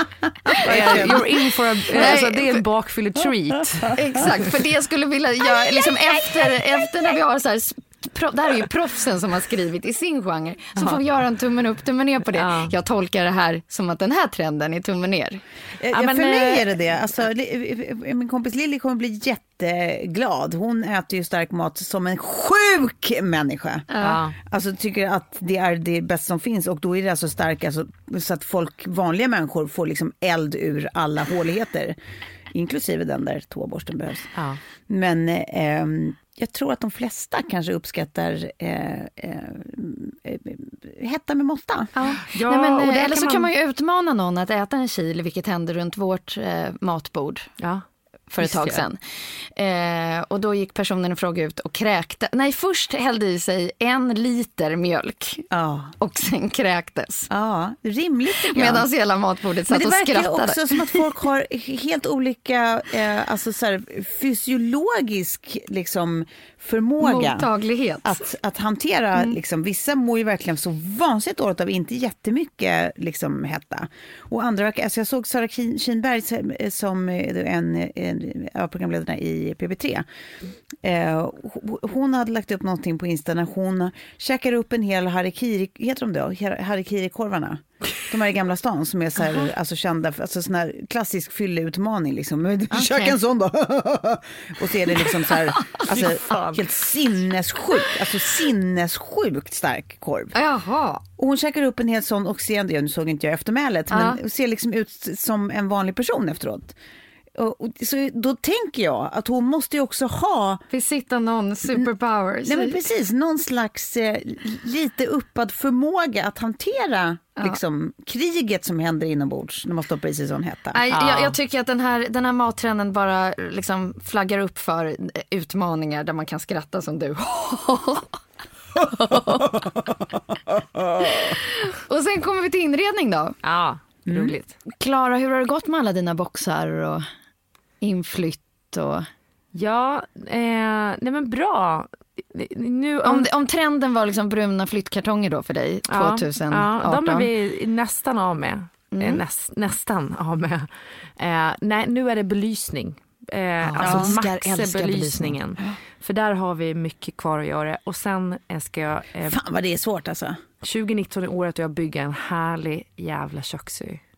You're in for a... Alltså, det är en bakfylletreat. Exakt, för det jag skulle vilja göra liksom efter, efter när vi har så här, det här är ju proffsen som har skrivit i sin genre, så får vi göra en tummen upp, tummen ner på det. Ja. Jag tolkar det här som att den här trenden är tummen ner. Ja, men, för mig eh, är det det. Alltså, eh, min kompis Lilly kommer bli jätteglad. Hon äter ju stark mat som en sjuk människa. Ja. Alltså tycker att det är det bästa som finns och då är det alltså starkt alltså, så att folk, vanliga människor får liksom eld ur alla håligheter. Inklusive den där toaborsten behövs. Ja. Men eh, ehm, jag tror att de flesta kanske uppskattar eh, eh, eh, hetta med måtta. Ja, Nej, men, eh, eller så man- kan man ju utmana någon att äta en chili, vilket hände runt vårt eh, matbord Ja. För ett tag det. sedan. Eh, och då gick personen i fråga ut och kräkte. Nej, först hällde i sig en liter mjölk Ja, och sen kräktes. ja rimligt. Medan hela matbordet satt det och verkar ju skrattade. också som att folk har helt olika eh, alltså så här, fysiologisk liksom, förmåga. Mottaglighet. Att, att hantera, liksom, vissa mår ju verkligen så vansinnigt dåligt av inte jättemycket liksom, hetta. Och andra, verkar- alltså jag såg Sara som, som eh, en, en av programledarna i PP3. Eh, ho- hon hade lagt upp någonting på Insta när hon käkar upp en hel harikiri, heter de det? Harikiri-korvarna. De här i Gamla stan som är så här, alltså kända alltså sån här klassisk fylleutmaning liksom. Men Käka en sån då. och så är det liksom så här, alltså helt sinnessjukt, alltså sinnessjukt stark korv. Jaha. Och hon käkar upp en hel sån och ser, nu såg inte jag eftermälet, Ja. men ser liksom ut som en vanlig person efteråt. Och, och, så då tänker jag att hon måste ju också ha Besitta någon superpower. Nej men precis, någon slags eh, lite uppad förmåga att hantera liksom, kriget som händer inombords när man stoppar i sig sån hetta. Nej, jag, jag tycker att den här, den här mattrenden bara liksom flaggar upp för eh, utmaningar där man kan skratta som du. och sen kommer vi till inredning då. Ja, roligt. Klara, hur har det gått med alla dina boxar och inflytt? Och... Ja, eh, nej men bra. Nu, Om, det- om trenden var liksom bruna flyttkartonger då för dig Ja, 2018? Ja, de är vi nästan av med. Eh, Näst, nästan av med. Eh, nej, nu är det belysning. Eh, alltså älskar- max älskar belysningen. För där har vi mycket kvar att göra. Och sen eh, ska jag, eh, Fan vad det är svårt alltså. 2019 är året då jag bygger en härlig jävla köksö.